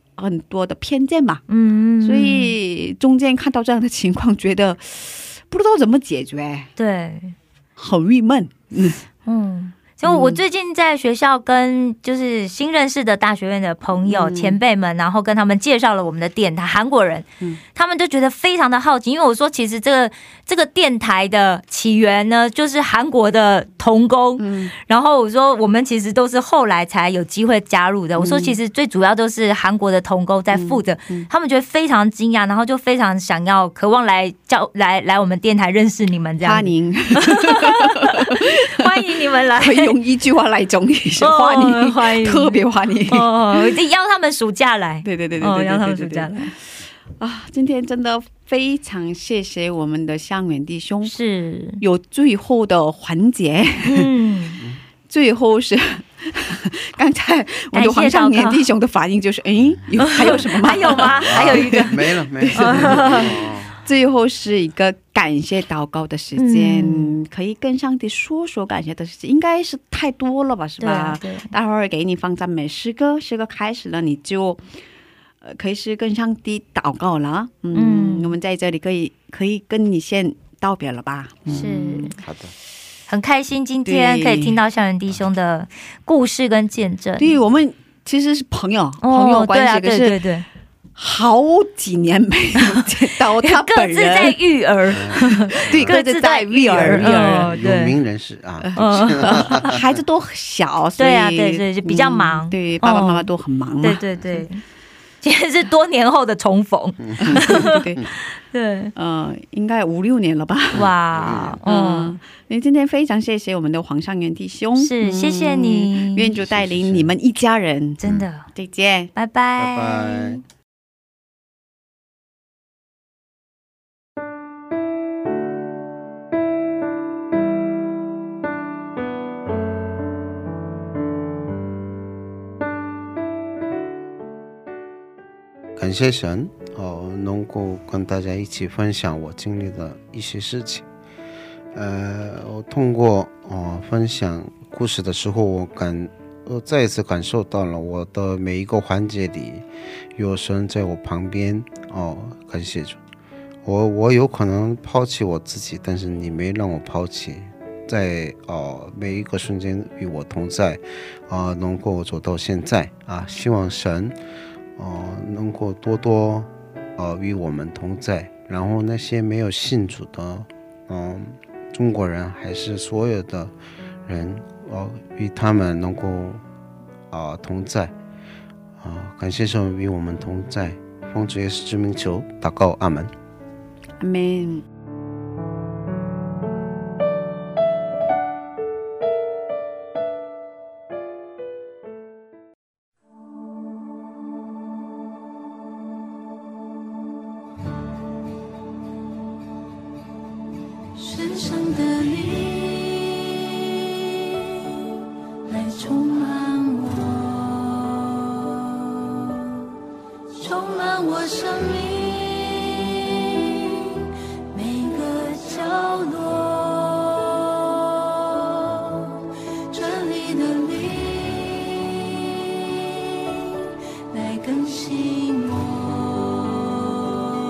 很多的偏见嘛。嗯，嗯所以中间看到这样的情况，觉得不知道怎么解决，对，很郁闷。嗯，就我最近在学校跟就是新认识的大学院的朋友、前辈们，然后跟他们介绍了我们的电台，韩国人，他们就觉得非常的好奇，因为我说其实这个这个电台的起源呢，就是韩国的童工，然后我说我们其实都是后来才有机会加入的，我说其实最主要都是韩国的童工在负责，他们觉得非常惊讶，然后就非常想要渴望来叫来来我们电台认识你们这样欢子，迎， 欢迎你们来， 可以用一句话来总结，是欢哦迎，欢迎特别欢迎。哦，我得邀他们暑假来。对对对对哦，对邀他对们对暑对假来。啊！今天真的非常谢谢我们的香远弟兄， 是，有最后的环节， 嗯，最后 是刚才我们的黄上年弟兄的反应就是，诶，有还有什么吗？ 还 有？吗？还有一个，啊没了没 了。哦最后是一个感谢祷告的时间，嗯可以跟上帝说说感谢的事情，应该是太多了吧，是对吧啊？，对，待会儿给你放赞美诗歌，诗歌开始了，你就呃可以是跟上帝祷告了。嗯，嗯我们在这里可以可以跟你先道别了吧？嗯是 好的，很开心今天对可以听到校园弟兄的故事跟见证。对我们其实是朋友，朋友哦关对啊系，可对是对对，好几年没有见 到他各本自在人，育儿，对，各各自自在在育儿，育儿，哦有对，名人士啊，嗯 孩子都小，所以对啊对对就比较忙嗯对，爸爸哦妈妈都很忙啊嘛，对对对，今天是多年后的重逢，嗯 对对对，对，呃，应该五六年了 吧。哇，嗯，嗯，那今天非常谢谢我们的黄尚元弟兄，是，谢谢嗯，你，愿主带领你们一家人，真的，再见。拜拜拜，拜。感谢神哦，能够跟大家一起分享我经历的一些事情。呃，我通过哦分享故事的时候，我感我再一次感受到了我的每一个环节里有神在我旁边哦，感谢主。我我有可能抛弃我自己，但是你没让我抛弃，在哦每一个瞬间与我同在，啊、能够走到现在啊，希望神哦、能够多多呃与我们同在。然后那些没有信主的，嗯、中国人还是所有的人，哦、与他们能够啊、同在，啊、感谢神与我们同在，奉主耶稣之名求，祷告，阿门。阿门。深深的你来充满我，充满我生命每个角落。真理的灵来更新我。